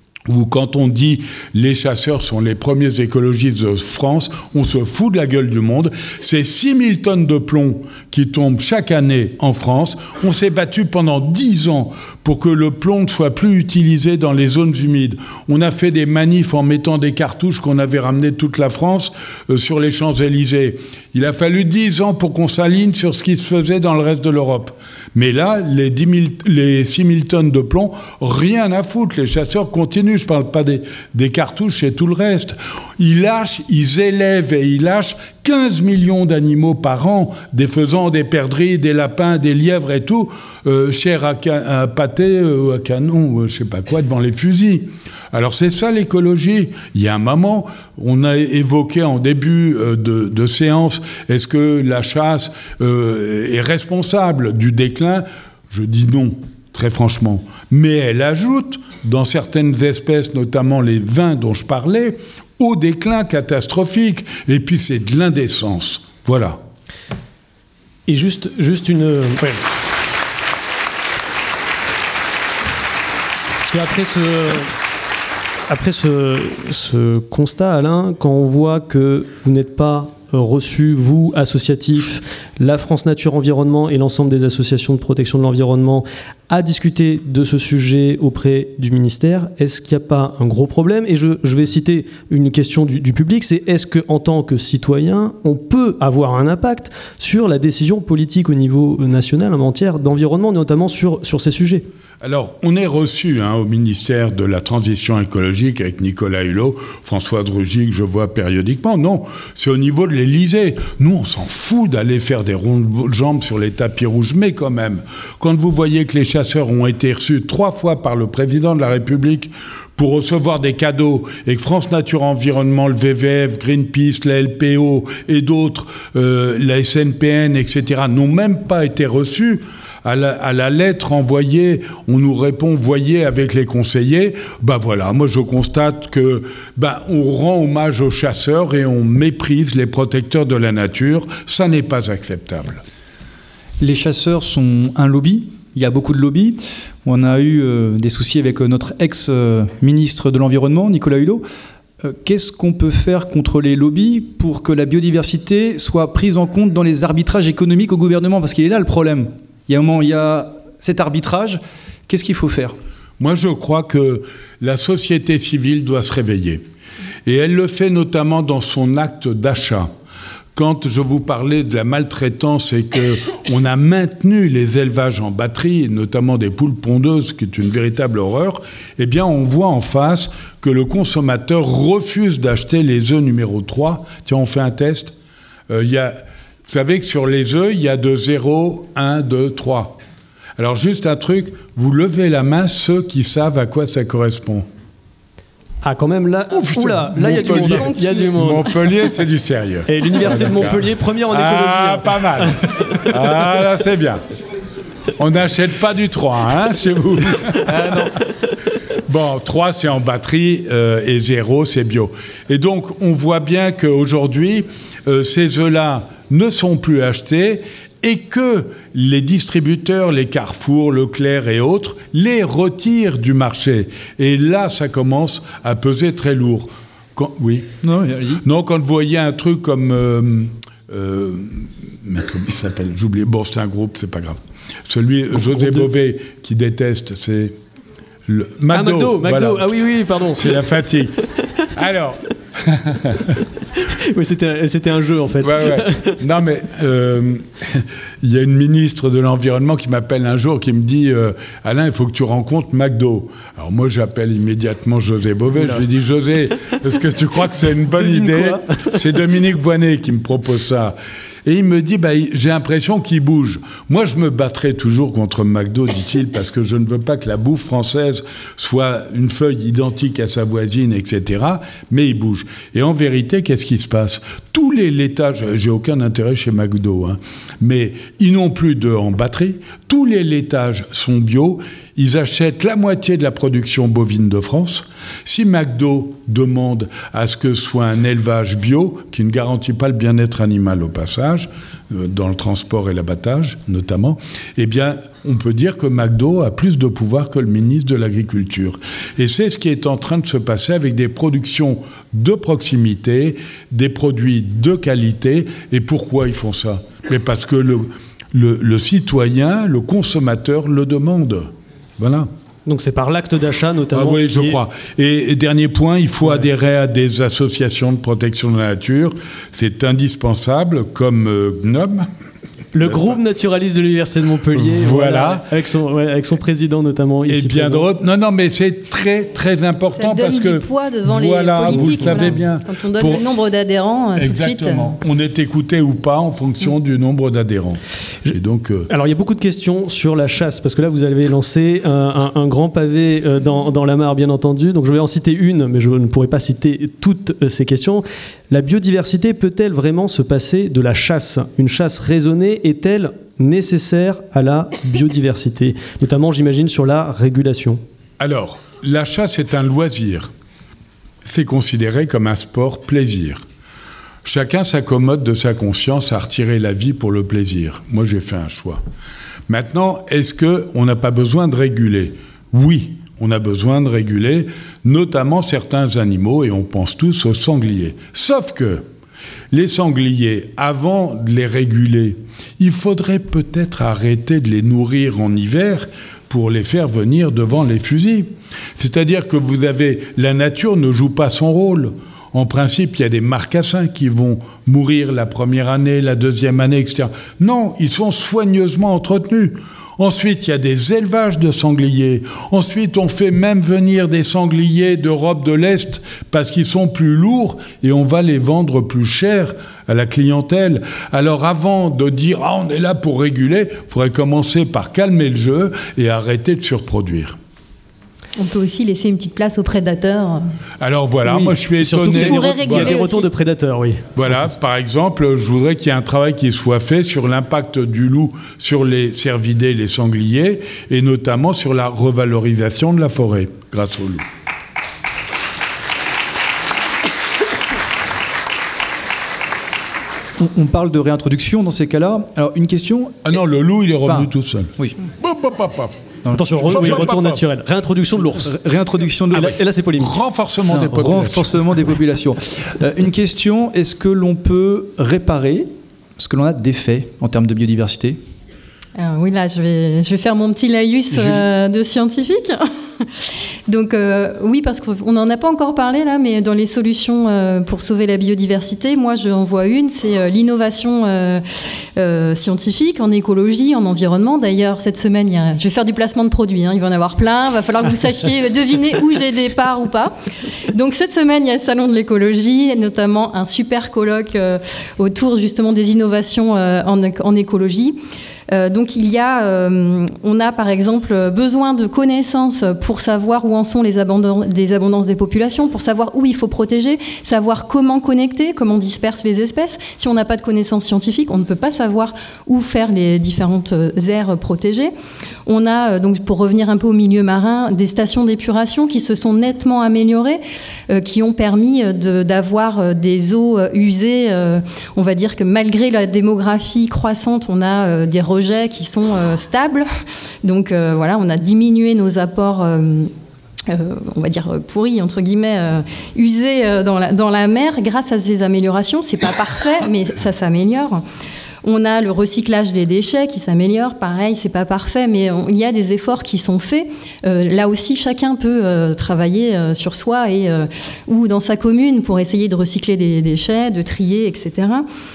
où quand on dit les chasseurs sont les premiers écologistes de France, on se fout de la gueule du monde. C'est 6000 tonnes de plomb qui tombent chaque année en France. On s'est battu pendant 10 ans pour que le plomb ne soit plus utilisé dans les zones humides. On a fait des manifs en mettant des cartouches qu'on avait ramenées toute la France euh, sur les Champs-Élysées. Il a fallu 10 ans pour qu'on s'aligne sur ce qui se faisait dans le reste de l'Europe. Mais là, les, 10 les 6 000 tonnes de plomb, rien à foutre. Les chasseurs continuent. Je ne parle pas des, cartouches et tout le reste. Ils lâchent, ils élèvent et ils lâchent 15 millions d'animaux par an, des faisans, des perdrix, des lapins, des lièvres et tout, euh, chair à, à pâté, euh, à canon, euh, je sais pas quoi, devant les fusils. Alors c'est ça l'écologie. Il y a un moment, on a évoqué en début euh, de, séance, est-ce que la chasse est responsable du déclin? Je dis non, très franchement. Mais elle ajoute, dans certaines espèces, notamment les vins dont je parlais, au déclin catastrophique. Et puis c'est de l'indécence. Voilà. Et juste, juste une... Parce qu'après ce après ce, constat, Alain, quand on voit que vous n'êtes pas reçu, vous, associatif, la France Nature Environnement et l'ensemble des associations de protection de l'environnement, à discuter de ce sujet auprès du ministère. Est-ce qu'il n'y a pas un gros problème? Et je, vais citer une question du, public, c'est est-ce qu'en tant que citoyen, on peut avoir un impact sur la décision politique au niveau national en matière d'environnement, notamment sur, ces sujets? Alors, on est reçu hein, au ministère de la Transition écologique avec Nicolas Hulot, François Drugy, que je vois périodiquement. Non, c'est au niveau de l'Élysée. Nous, on s'en fout d'aller faire des rondes jambes sur les tapis rouges, mais quand même, quand vous voyez que les chasseurs ont été reçus trois fois par le président de la République pour recevoir des cadeaux et que France Nature Environnement, le VVF, Greenpeace, la LPO et d'autres, euh, la SNPN, etc., n'ont même pas été reçus, à la, lettre envoyée, on nous répond voyez avec les conseillers. Ben voilà, moi je constate que ben, on rend hommage aux chasseurs et on méprise les protecteurs de la nature. Ça n'est pas acceptable. Les chasseurs sont un lobby. Il y a beaucoup de lobbies. On a eu euh, des soucis avec euh, notre ex-ministre de l'Environnement, Nicolas Hulot. Euh, qu'est-ce qu'on peut faire contre les lobbies pour que la biodiversité soit prise en compte dans les arbitrages économiques au gouvernement? Parce qu'il est là le problème. Il y a un moment, il y a cet arbitrage. Qu'est-ce qu'il faut faire? Moi, je crois que la société civile doit se réveiller. Et elle le fait notamment dans son acte d'achat quand je vous parlais de la maltraitance et que on a maintenu les élevages en batterie, notamment des poules pondeuses, qui est une véritable horreur, eh bien, on voit en face que le consommateur refuse d'acheter les œufs numéro 3. Tiens, on fait un test. Euh, il y a, vous savez que sur les œufs, il y a de 0, 1, 2, 3. Alors, juste un truc, vous levez la main ceux qui savent à quoi ça correspond. Ah, quand même, là, Oh, putain. oula, là, il y a du monde. Y a du monde. Montpellier, c'est du sérieux. Et l'université de Ah, d'accord. Montpellier, première en écologie. Ah, hein. pas mal. Ah, là, c'est bien. On n'achète pas du 3, hein, chez vous Bon, 3, c'est en batterie euh, et 0, c'est bio. Et donc, on voit bien qu'aujourd'hui, euh, ces œufs-là ne sont plus achetés et que les distributeurs, les Carrefour, Leclerc et autres, les retirent du marché. Et là, ça commence à peser très lourd. Quand- oui Non, non, quand vous voyez un truc comme. Euh, euh, mais comment il s'appelle? J'oublie. Bon, c'est un groupe, c'est pas grave. Celui, José Bové, qui déteste, c'est. Le... Ah, McDo. Voilà. Ah oui, oui, pardon. C'est la fatigue. Alors, Oui, c'était un jeu, en fait. ouais, ouais. Non, mais euh, il y a une ministre de l'Environnement qui m'appelle un jour qui me dit euh, Alain, il faut que tu rencontres McDo. Alors, moi, j'appelle immédiatement José Bové. Je lui dis José, est-ce que tu crois que c'est une bonne idée C'est Dominique Voinet qui me propose ça. Et il me dit bah, J'ai l'impression qu'il bouge. Moi, je me battrai toujours contre McDo, dit-il, parce que je ne veux pas que la bouffe française soit une feuille identique à sa voisine, etc. Mais il bouge. Et en vérité, qu'est-ce qui se passe? Tous les laitages, j'ai aucun intérêt chez McDo, hein, mais ils n'ont plus d'œufs en batterie. Tous les laitages sont bio. Ils achètent la moitié de la production bovine de France. Si McDo demande à ce que ce soit un élevage bio, qui ne garantit pas le bien-être animal au passage, euh, dans le transport et l'abattage notamment, eh bien, on peut dire que McDo a plus de pouvoir que le ministre de l'Agriculture. Et c'est ce qui est en train de se passer avec des productions de proximité, des produits de qualité. Et pourquoi ils font ça? Mais parce que le, citoyen, le consommateur le demande. Voilà. Donc c'est par l'acte d'achat, Ah notamment. oui, je crois. Et, et dernier point, il faut adhérer à des associations de protection de la nature. C'est indispensable, comme euh, GNOME. Le groupe naturaliste de l'université de Montpellier. Voilà. Avec son, ouais, avec son président, notamment. Et ici bien présent. d'autres. Non, non, mais c'est très, très Ça important donne parce du que. poids devant voilà, les vous politiques. le savez voilà. bien. Quand on donne Pour- le nombre d'adhérents, euh, tout de suite. Exactement. On est écouté ou pas en fonction du nombre d'adhérents. Et donc. euh, Alors il y a beaucoup de questions sur la chasse, parce que là vous avez lancé un, un- un grand pavé euh, dans, dans la mare, bien entendu. Donc je vais en citer une, mais je ne pourrai pas citer toutes euh, ces questions. La biodiversité peut-elle vraiment se passer de la chasse? Une chasse raisonnée est-elle nécessaire à la biodiversité? Notamment, j'imagine, sur la régulation. Alors, la chasse est un loisir. C'est considéré comme un sport plaisir. Chacun s'accommode de sa conscience à retirer la vie pour le plaisir. Moi, j'ai fait un choix. Maintenant, est-ce qu'on n'a pas besoin de réguler? Oui, on a besoin de réguler, notamment certains animaux, et on pense tous aux sangliers. Sauf que les sangliers, avant de les réguler, il faudrait peut-être arrêter de les nourrir en hiver pour les faire venir devant les fusils. C'est-à-dire que vous avez la nature ne joue pas son rôle. En principe, il y a des marcassins qui vont mourir la première année, la deuxième année, etc. Non, ils sont soigneusement entretenus. Ensuite, il y a des élevages de sangliers. Ensuite, on fait même venir des sangliers d'Europe de l'Est parce qu'ils sont plus lourds et on va les vendre plus cher à la clientèle. Alors avant de dire ah, on est là pour réguler, il faudrait commencer par calmer le jeu et arrêter de surproduire. On peut aussi laisser une petite place aux prédateurs. Alors voilà, Oui. moi je suis étonné. y Il y a des réguler retours de prédateurs, oui. Voilà, par exemple, je voudrais qu'il y ait un travail qui soit fait sur l'impact du loup sur les cervidés, les sangliers, et notamment sur la revalorisation de la forêt grâce au loup. On, parle de réintroduction dans ces cas-là. Alors, une question. Ah non, le loup, il est revenu Enfin, tout seul. Oui. Hop, hop, hop. Attention, re- oui, retour naturel. Réintroduction de l'ours. Réintroduction de Et là, et là, c'est polémique. Renforcement des populations. renforcement des populations. Euh, une question est-ce que l'on peut réparer ce que l'on a défait en termes de biodiversité? Alors oui, là, je vais, je vais faire mon petit laïus euh, de scientifique. Donc oui, parce qu'on n'en a pas encore parlé là, mais dans les solutions pour sauver la biodiversité, moi j'en vois une, c'est l'innovation scientifique en écologie, en environnement. D'ailleurs, cette semaine, je vais faire du placement de produits, hein, il va en avoir plein, il va falloir que vous sachiez deviner où j'ai des parts ou pas. Donc cette semaine, il y a le Salon de l'écologie, notamment un super colloque autour justement des innovations en, en écologie. Euh, donc il y a, euh, on a par exemple besoin de connaissances pour savoir où en sont les abondances des populations, pour savoir où il faut protéger, savoir comment connecter, comment disperser les espèces. Si on n'a pas de connaissances scientifiques, on ne peut pas savoir où faire les différentes euh, aires protégées. On a donc, pour revenir un peu au milieu marin, des stations d'épuration qui se sont nettement améliorées, qui ont permis d'avoir des eaux usées. on va dire que malgré la démographie croissante, on a des qui sont euh, stables. Donc euh, voilà, on a diminué nos apports. Euh, on va dire pourris, entre guillemets, usés dans la, dans la mer grâce à ces améliorations. C'est pas parfait, mais ça s'améliore. On a le recyclage des déchets qui s'améliore. Pareil, c'est pas parfait, mais il y a des efforts qui sont faits. là aussi, chacun peut travailler sur soi ou dans sa commune pour essayer de recycler des déchets, de trier, etc.